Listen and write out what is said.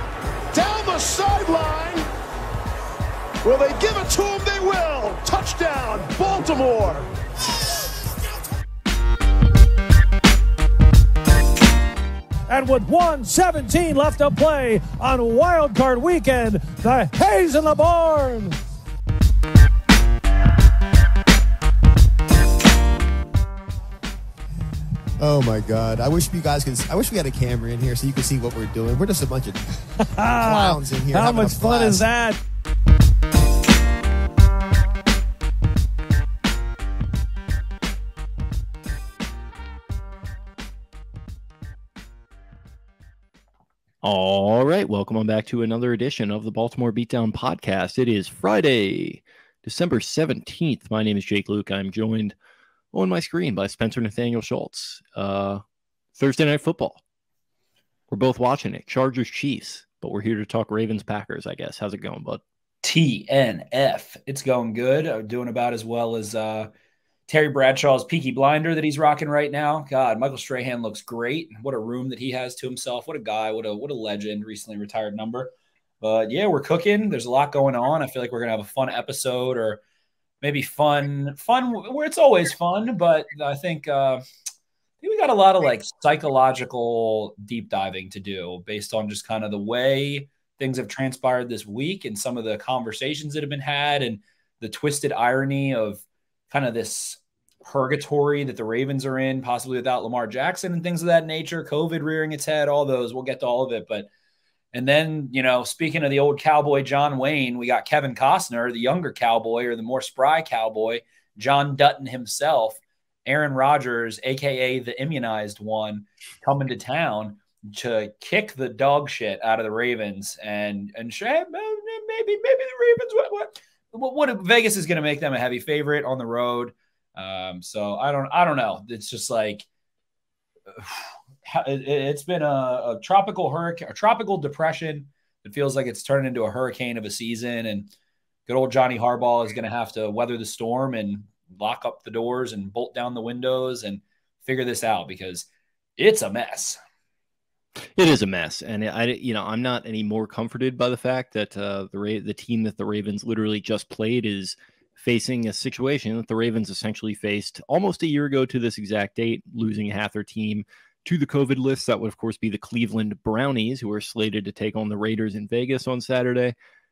down the sideline. Will they give it to him? They will. Touchdown, Baltimore. And with 117 left to play on Wild Card Weekend, the Hayes in the barn. Oh my god! I wish you guys could. I wish we had a camera in here so you could see what we're doing. We're just a bunch of clowns in here. How much fun is that? All right, welcome on back to another edition of the Baltimore Beatdown podcast. It is Friday, December 17th. My name is Jake Louque. I'm joined on my screen by Spencer Nathaniel Schultz. Uh, Thursday night football. We're both watching it. Chargers Chiefs, but we're here to talk Ravens Packers, I guess. How's it going, bud? TNF. It's going good. I'm doing about as well as uh, Terry Bradshaw's Peaky Blinder that he's rocking right now. God, Michael Strahan looks great. What a room that he has to himself. What a guy. What a what a legend. Recently retired number. But yeah, we're cooking. There's a lot going on. I feel like we're gonna have a fun episode or maybe fun, fun where it's always fun. But I think uh, we got a lot of like psychological deep diving to do based on just kind of the way things have transpired this week and some of the conversations that have been had and the twisted irony of kind of this purgatory that the Ravens are in, possibly without Lamar Jackson and things of that nature, COVID rearing its head, all those. We'll get to all of it. But, and then, you know, speaking of the old cowboy John Wayne, we got Kevin Costner, the younger cowboy or the more spry cowboy, John Dutton himself, Aaron Rodgers, AKA the immunized one, coming to town to kick the dog shit out of the Ravens and and sh- maybe maybe the Ravens what what what, what Vegas is going to make them a heavy favorite on the road. Um, so I don't I don't know. It's just like it's been a, a tropical hurricane, a tropical depression. It feels like it's turned into a hurricane of a season, and good old Johnny Harbaugh is going to have to weather the storm and lock up the doors and bolt down the windows and figure this out because it's a mess. It is a mess, and I, you know, I'm not any more comforted by the fact that uh, the Ra- the team that the Ravens literally just played is facing a situation that the Ravens essentially faced almost a year ago to this exact date, losing half their team to the COVID list. That would, of course, be the Cleveland Brownies, who are slated to take on the Raiders in Vegas on Saturday.